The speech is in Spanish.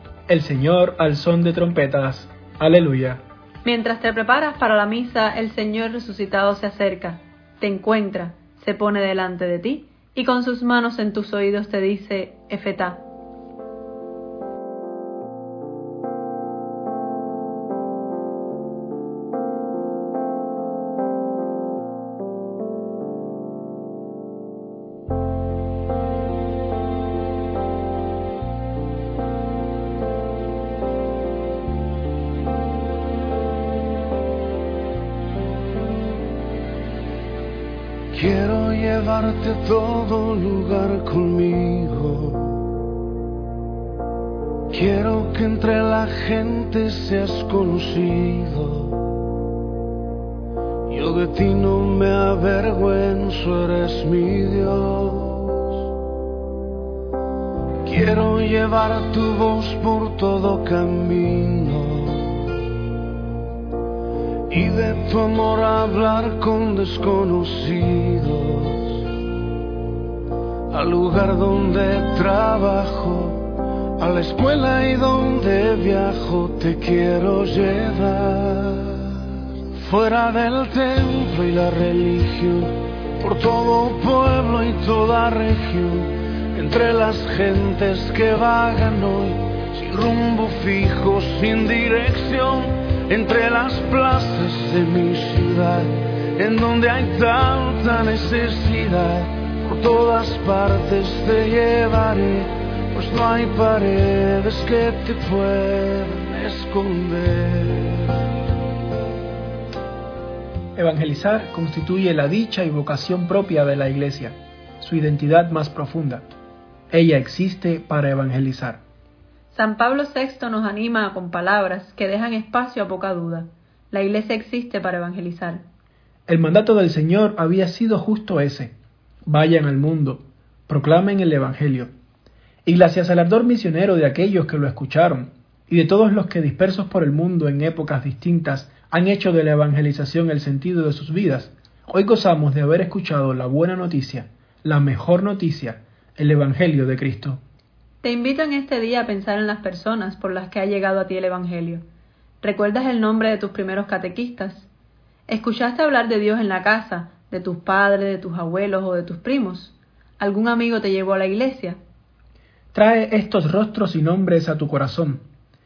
El Señor al son de trompetas. Aleluya. Mientras te preparas para la misa, el Señor resucitado se acerca, te encuentra, se pone delante de ti y con sus manos en tus oídos te dice, Efetá, Quiero llevarte todo lugar conmigo. Quiero que entre la gente seas conocido. Yo de ti no me avergüenzo, eres mi Dios. Quiero llevar tu voz por todo camino y de tu amor hablar con desconocidos. Al lugar donde trabajo, a la escuela y donde viajo, te quiero llevar. Fuera del templo y la religión, por todo pueblo y toda región, entre las gentes que vagan hoy, sin rumbo fijo, sin dirección entre las plazas de mi ciudad, en donde hay tanta necesidad, por todas partes te llevaré, pues no hay paredes que te puedan esconder. Evangelizar constituye la dicha y vocación propia de la Iglesia, su identidad más profunda. Ella existe para evangelizar. San Pablo VI nos anima con palabras que dejan espacio a poca duda. La Iglesia existe para evangelizar. El mandato del Señor había sido justo ese. Vayan al mundo, proclamen el Evangelio. Y gracias al ardor misionero de aquellos que lo escucharon, y de todos los que dispersos por el mundo en épocas distintas han hecho de la evangelización el sentido de sus vidas, hoy gozamos de haber escuchado la buena noticia, la mejor noticia, el Evangelio de Cristo. Te invito en este día a pensar en las personas por las que ha llegado a ti el Evangelio. ¿Recuerdas el nombre de tus primeros catequistas? ¿Escuchaste hablar de Dios en la casa, de tus padres, de tus abuelos o de tus primos? ¿Algún amigo te llevó a la iglesia? Trae estos rostros y nombres a tu corazón,